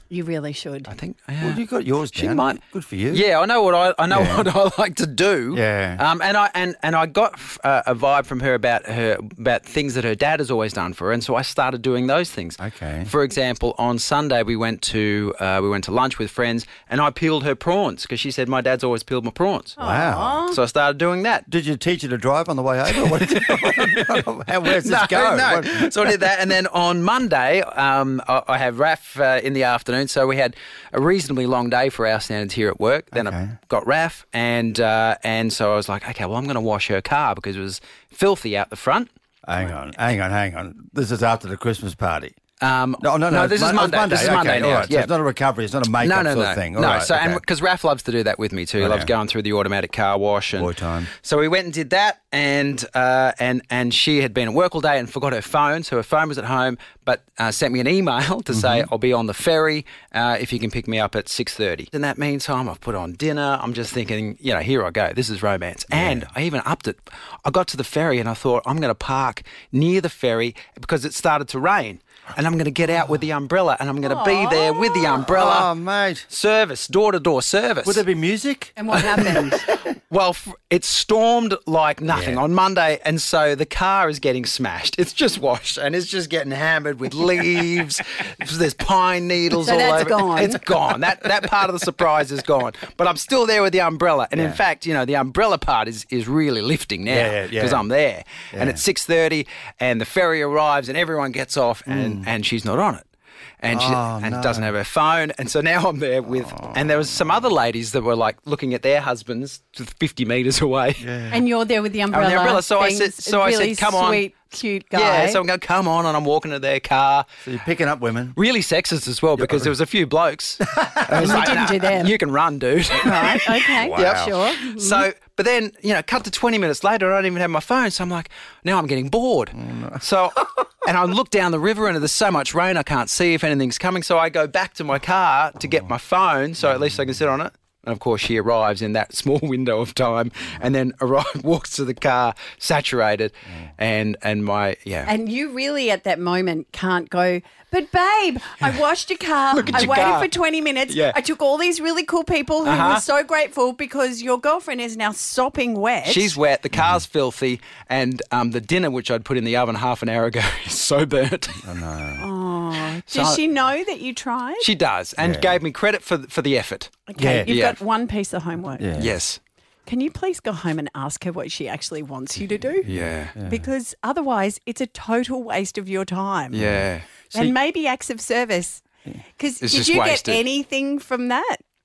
you really should. I think. Yeah. Well, you got yours She down. might- Good for you. Yeah, I know what I I know Yeah. what I like to do. Yeah. Um, and I and and I got uh, a vibe from her about her about things that her dad has always done for her, and so I started doing those things. Okay. For example, on Sunday we went to uh, we went to lunch with friends, and I peeled her prawns because she said my dad's always peeled my prawns. Oh, Wow. So I started doing that. Did you teach her to drive on the way over? What- How, where's this no, go? no. What- So I did that, and then on Monday, um, I, I have Raf uh, in the afternoon. So we had a reasonably long day for our standards here at work. Then Okay. I got Raf, and uh, and so I was like, okay, well, I'm going to wash her car because it was filthy out the front. Hang on, hang on, hang on. This is after the Christmas party. Um, No, no, no. it's This is Mon- it's Monday. This is Okay, Monday. all now. right. So Yeah. it's not a recovery. It's not a makeup no, no, sort no. of thing. All no, right, so and okay. because Raf loves to do that with me too. He loves going through the automatic car wash and Boy time. So we went and did that, and uh, and and she had been at work all day and forgot her phone, so her phone was at home, but uh, sent me an email to Mm-hmm. say I'll be on the ferry uh, if you can pick me up at six thirty. In that meantime, I've put on dinner. I'm just thinking, you know, here I go. This is romance, and I even upped it. I got to the ferry and I thought I'm going to park near the ferry because it started to rain. And I'm going to get out with the umbrella, and I'm going to be there with the umbrella. Oh, mate. Service, door to door service. Would there be music? And what happened? well, f- it stormed like nothing on Monday, and so the car is getting smashed. It's just washed and it's just getting hammered with leaves. There's pine needles So all that's over. gone. It's gone. That that part of the surprise is gone. But I'm still there with the umbrella, and in fact, you know, the umbrella part is is really lifting now Yeah, yeah, because yeah. I'm there. And it's six thirty, and the ferry arrives, and everyone gets off, Mm. and and she's not on it. And she Oh, and doesn't have her phone, and so now I'm there with, and there was some other ladies that were like looking at their husbands, fifty meters away. and you're there with the umbrella. the umbrella, so I being said- s- so I said, really "Come on." sweet, cute guy. Yeah, so I'm going, come on, and I'm walking to their car. So you're picking up women. Really sexist as well because there was a few blokes. And I was You didn't do them. You can run, dude. right. Okay. Wow. Sure. Mm-hmm. So, but then you know, cut to twenty minutes later, I don't even have my phone. So I'm like, now I'm getting Oh, bored. So, and I look down the river, and there's so much rain, I can't see if anything's coming. So I go back to my car to Oh. get my phone, so at least I can sit on it. And of course, she arrives in that small window of time, and then arrive, walks to the car, saturated, and and my yeah. Oh. And you really at that moment can't go, but babe, I washed your car. Look at I your waited car." for 20 minutes. Yeah. I took all these really cool people who Uh-huh. were so grateful because your girlfriend is now sopping wet. She's wet, the car's Mm-hmm. filthy, and um, the dinner which I'd put in the oven half an hour ago is so burnt. Um, Does she know that you tried? she does, and gave me credit for for the effort. okay, Yeah. You've Yeah. got one piece of homework. Yeah. Yes. Can you please go home and ask her what she actually wants you to do? Yeah. Because otherwise, it's a total waste of your time. Yeah. and maybe acts of service. Because It's did just you wasted. get anything from that?